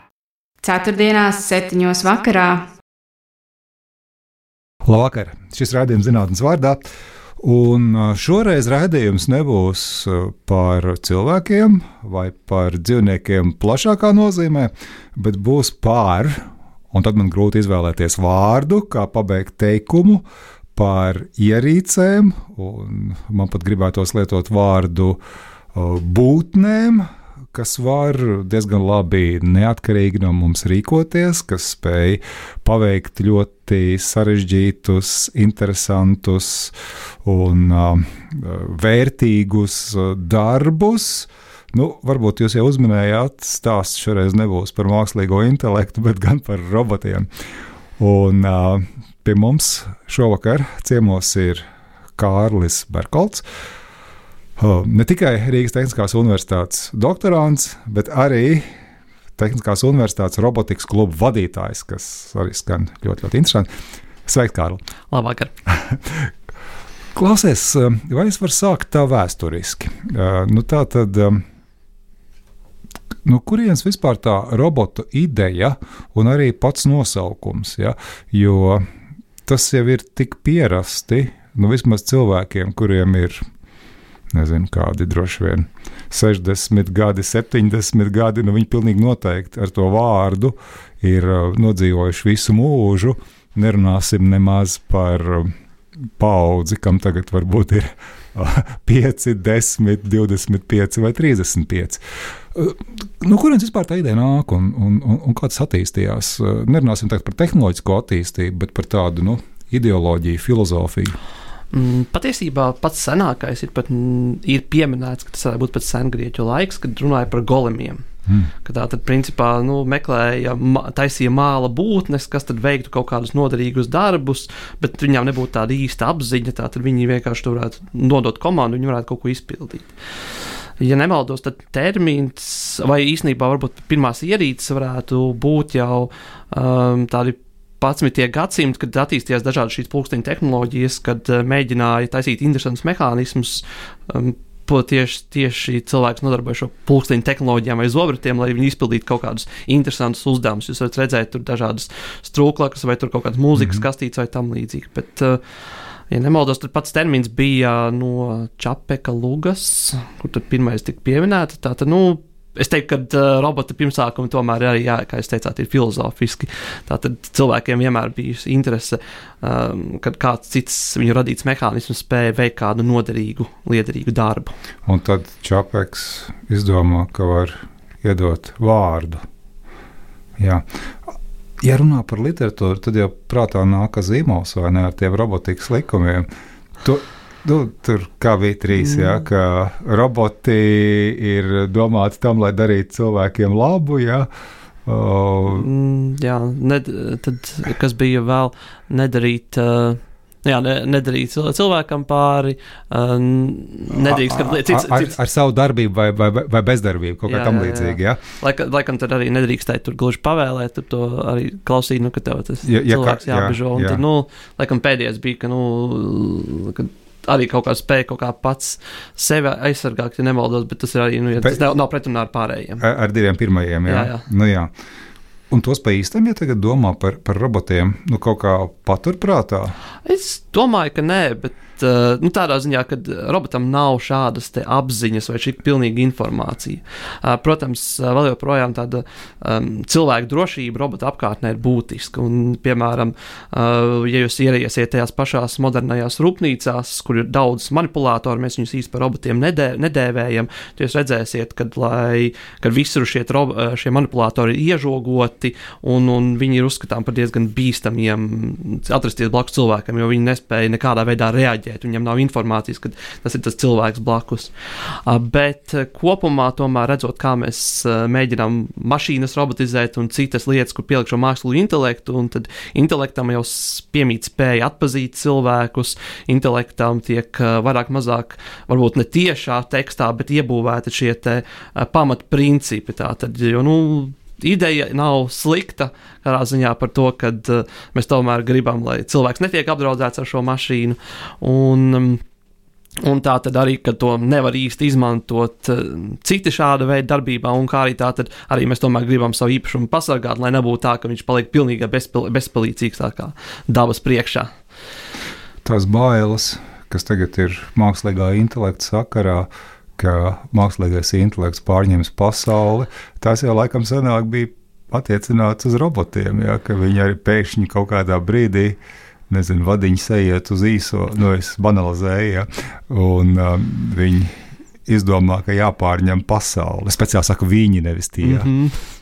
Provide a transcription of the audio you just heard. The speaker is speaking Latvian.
Ceturtdienās, septiņos vakarā. Labvakar! Šis raidījums zinātnes vārdā. Un šoreiz raidījums nebūs par cilvēkiem vai par dzīvniekiem plašākā nozīmē, bet būs par, un tad man grūti izvēlēties vārdu, kā pabeigt teikumu par ierīcēm, un man pat gribētos lietot vārdu būtnēm, kas var diezgan labi neatkarīgi no mums rīkoties, kas spēj paveikt ļoti sarežģītus, interesantus un uh, vērtīgus darbus. Nu, varbūt jūs jau uzminējāt, stāsts šoreiz nebūs par mākslīgo intelektu, bet gan par robotiem. Un uh, pie mums šovakar ciemos ir Kārlis Berkolts. Uh, ne tikai Rīgas Tehniskās Universitātes doktorants, bet arī Tehniskās Universitātes robotikas kluba vadītājs, kas arī skan ļoti, ļoti interesanti. Sveiks, Kārl! Labvakar! Klausies, vai es varu sākt tā vēsturiski? Nu, tā tad, nu, kurienes vispār tā robota ideja un arī pats nosaukums? Ja? Jo tas jau ir tik pierasti, nu, vismaz cilvēkiem, kuriem ir nezinu, kādi droši vien 60 gadi, 70 gadi. Nu, viņi pilnīgi noteikti ar to vārdu ir uh, nodzīvojuši visu mūžu. Nerunāsim nemaz par uh, paudzi, kam tagad varbūt ir 5, 10, 25 vai 35. Uh, no kurienes vispār tā ideja nāk un, un, un, un kā tas attīstījās? Nerunāsim par tehnoloģisko attīstību, bet par tādu nu, ideoloģiju, filozofiju. Mm, patiesībā pats senākais ir, pat, ir pieminēts, ka tas varētu būt pats sengrieķu laiks, kad runāja par golemiem. Mm. Tā tad, principā, nu, meklēja, taisīja māla būtnes, kas tad veiktu kaut kādus noderīgus darbus, bet viņām nebūtu tāda īsta apziņa. Tad viņi vienkārši tur varētu nodot komandu, viņi varētu kaut ko izpildīt. Ja nemaldos, tad termins, vai īsnībā varbūt pirmās ierīces varētu būt jau um, tādi 11. gadsimta, kad attīstījās dažādas šīs pulksteņa tehnoloģijas, kad uh, mēģināja taisīt interesantus mehānismus. Um, Tieši, tieši cilvēks nodarbojas ar pulksteņa tehnoloģijām vai zobratiem, lai viņi izpildītu kaut kādus interesantus uzdevumus. Jūs varat redzēt, tur dažādas strūklakas vai tur kaut kādas mūzikas mm -hmm. kastītes vai tam līdzīgi. Bet, uh, Ja nemaldos, tad pats termins bija no Čapeka Lugas, kur pirmais tika pieminēta. Tātad, nu, Es teiktu, ka uh, robota pirmsākumi tomēr arī, jā, kā jūs teicāt, ir filozofiski. Tātad cilvēkiem vienmēr bijusi interese, um, kad kāds cits viņu radīts mehānisms spēja veikt kādu noderīgu, liederīgu darbu. Un tad Čapeks izdomā, ka var iedot vārdu. Jā. Ja runā par literatūru, tad jau prātā nāk zīmols vai ne ar tiem robotikas likumiem. To, Nu, tur kā bija trīs, mm. jā, ka roboti ir domāti tam, lai darītu cilvēkiem labu. Jā. Uh, mm, jā, ned, tad kas bija vēl nedarīt. Uh, Jā, ne, nedarīt cilvēkam pāri, uh, nedrīkst, ka cits, ar, cits... ar savu darbību vai, vai, vai bezdarbību, kaut kā tam līdzīga. Ja? Laikam, laikam tad arī nedrīkstēji tur gluži pavēlēt, tur to arī klausīt, nu, ka tev tas ja, ja cilvēks kā, jābežo. Jā, un jā. tad, nu, laikam pēdējais bija, ka, nu, kad arī kaut kā spēja kaut kā pats sevi aizsargāt, ja nemaldos, bet tas ir arī, nu, ja tas nav, nav pretrunā ar pārējiem. Ar, ar diviem pirmajiem, jā. jā, jā. Nu, jā. Un tos pa īstam, ja tagad domā par, par robotiem, nu kaut kā paturprātā? Es domāju, ka nē, bet uh, nu, tādā ziņā, ka robotam nav šādas apziņas vai šī pilnīga informācija. Uh, protams, vēl joprojām tāda um, cilvēka drošība robota apkārtnē ir būtiska. Un, piemēram, uh, ja jūs ieriesiet tajās pašās modernajās rūpnīcās, kur ir daudz manipulātoru, mēs viņus īsti par robotiem nedē, nedēvējam, tad jūs redzēsiet, kad, lai, kad visur šie, šie manipulātori ir iežogoti un, un viņi ir uzskatām par diezgan bīstamiem atrasties blakus cilvēkam, jo viņi nespēja nekādā veidā reaģēt reaģēt. Viņam nav informācijas, ka tas ir tas cilvēks blakus. Uh, bet uh, kopumā, tomēr redzot, kā mēs uh, mēģinām mašīnas robotizēt un citas lietas, kur pielikt šo mākslīgo intelektu, un tad intelektam jau piemīt spēja atpazīt cilvēkus, intelektam tiek vairāk mazāk, varbūt ne tiešā tekstā, bet iebūvēti šie te pamatprincipi. Tātad, jo, nu, ideja nav slikta. Kādā ziņā par to, ka uh, mēs tomēr gribam, lai cilvēks netiek apdraudēts ar šo mašīnu. Un, um, Un tā tad arī, ka to nevar īsti izmantot uh, citi šāda veida darbībā, un kā arī tā tad arī mēs tomēr gribam savu īpašumu pasargāt, lai nebūtu tā, ka viņš paliek pilnīgi bezpil bezpalīdzīgs tā kā dabas priekšā. Tās bailes, kas tagad ir mākslīgā intelekta sakarā, ka mākslīgais intelekts pārņems pasauli, tās jau laikam senāk bija attiecināts uz robotiem, ja, ka viņi arī pēkšņi kaut kādā brīdī nezinu, vadiņš ejiet uz īso, nu, es banalizēju, ja, un um, viņi izdomā, ka jāpārņem pasauli. Es speciāli saku viņi, nevis tie. Mm -hmm.